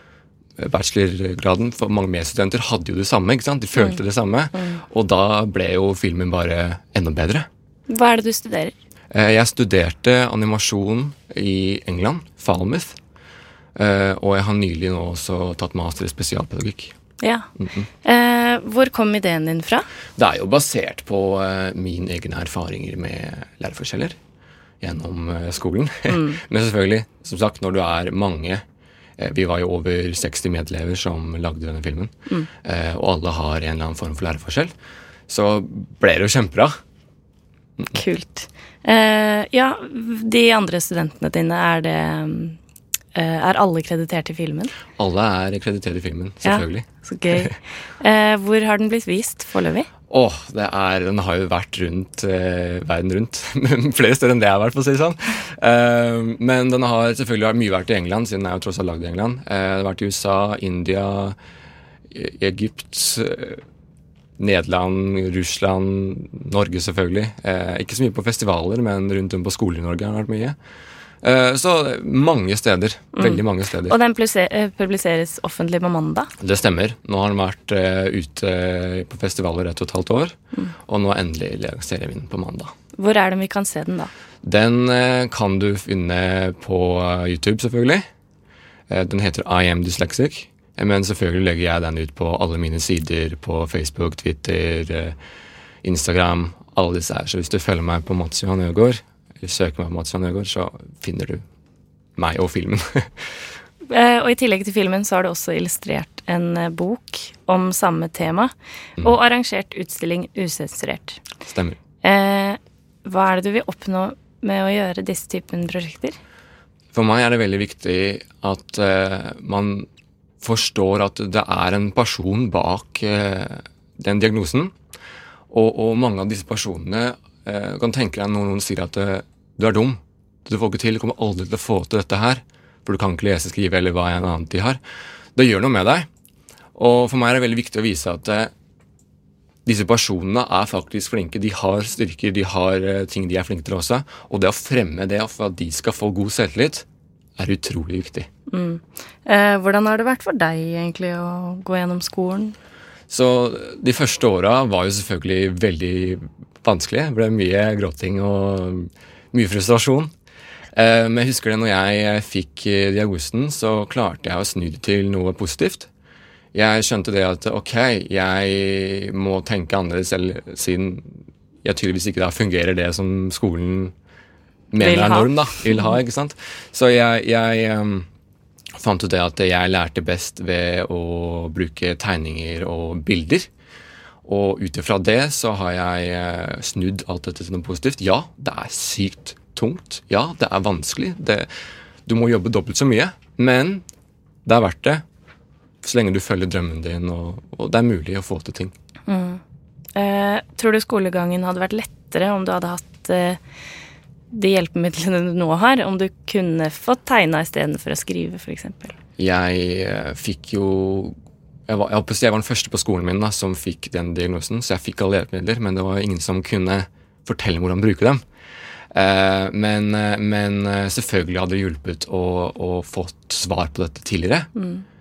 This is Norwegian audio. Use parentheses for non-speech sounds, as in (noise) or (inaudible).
bachelorgraden, for mange medstudenter hadde jo det samme. ikke sant? De følte mm. det samme. Mm. Og da ble jo filmen bare enda bedre. Hva er det du studerer? Eh, jeg studerte animasjon i England, Falmouth. Eh, og jeg har nylig nå også tatt master i spesialpedagogikk. Ja. Mm -hmm. eh, hvor kom ideen din fra? Det er jo basert på mine egne erfaringer med læreforskjeller gjennom skolen. Mm. (laughs) Men selvfølgelig, som sagt, når du er mange vi var jo over 60 medelever som lagde denne filmen. Mm. Eh, og alle har en eller annen form for læreforskjell. Så ble det jo kjempebra. Mm. Kult. Uh, ja, de andre studentene dine, er det uh, Er alle kreditert i filmen? Alle er kreditert i filmen, selvfølgelig. Ja, så gøy. Uh, (laughs) hvor har den blitt vist foreløpig? Åh, det er, Den har jo vært rundt eh, verden rundt. (laughs) Flere steder enn det jeg har vært, for å si det sånn. Uh, men den har selvfølgelig mye vært i England, siden den er jo tross alt lagd i England. Uh, den har vært i USA, India, e- Egypt, eh, Nederland, Russland, Norge selvfølgelig. Uh, ikke så mye på festivaler, men rundt om på skoler i Norge har det vært mye. Eh, så mange steder. Mm. Veldig mange steder. Og den eh, publiseres offentlig på mandag? Det stemmer. Nå har den vært uh, ute på festivaler et og et halvt år. Mm. Og nå endelig lanserer vi den på mandag. Hvor er det vi kan se den, da? Den kan du finne på YouTube, selvfølgelig. Den heter I am dyslexic. Men selvfølgelig legger jeg den ut på alle mine sider på Facebook, Twitter, Instagram. alle disse her. Så hvis du følger meg på Mats Johan Øgaard, søker meg på Mats Jan Øgaard, så finner du meg og filmen. (laughs) Eh, og i tillegg til filmen så har du også illustrert en eh, bok om samme tema, og arrangert utstilling usensurert. Stemmer. Eh, hva er det du vil oppnå med å gjøre disse typen prosjekter? For meg er det veldig viktig at eh, man forstår at det er en person bak eh, den diagnosen. Og, og mange av disse personene eh, kan tenke deg når noen sier at eh, du er dum, du får ikke til, du kommer aldri til å få til dette her, for du kan ikke lese, skrive eller hva enn annet de har. Det gjør noe med deg. Og for meg er det veldig viktig å vise at eh, disse personene er faktisk flinke. De har styrker, de har ting de er flinke til også. Og det å fremme det for at de skal få god selvtillit, er utrolig viktig. Mm. Eh, hvordan har det vært for deg egentlig å gå gjennom skolen? Så de første åra var jo selvfølgelig veldig vanskelig. Det ble mye gråting og mye frustrasjon. Eh, Men jeg husker det når jeg fikk eh, diagnosen, så klarte jeg å snu det til noe positivt. Jeg skjønte det at ok, jeg må tenke annerledes selv, siden jeg tydeligvis ikke da fungerer det som skolen mener er norm, da. Vil ha, ikke sant. Så jeg, jeg um, fant ut det at jeg lærte best ved å bruke tegninger og bilder. Og ut ifra det så har jeg eh, snudd alt dette til noe positivt. Ja, det er sykt tungt. Ja, det er vanskelig. Det, du må jobbe dobbelt så mye. Men det er verdt det. Så lenge du følger drømmen din, og, og det er mulig å få til ting. Mm. Eh, tror du skolegangen hadde vært lettere om du hadde hatt eh, de hjelpemidlene du nå har? Om du kunne fått tegna istedenfor å skrive, f.eks.? Jeg eh, fikk jo jeg var, jeg, jeg var den første på skolen min da, som fikk den diagnosen, så jeg fikk alle hjelpemidler, men det var ingen som kunne fortelle hvordan bruke dem. Eh, men, eh, men eh, selvfølgelig hadde det hjulpet å, å fått svar på dette tidligere. Mm.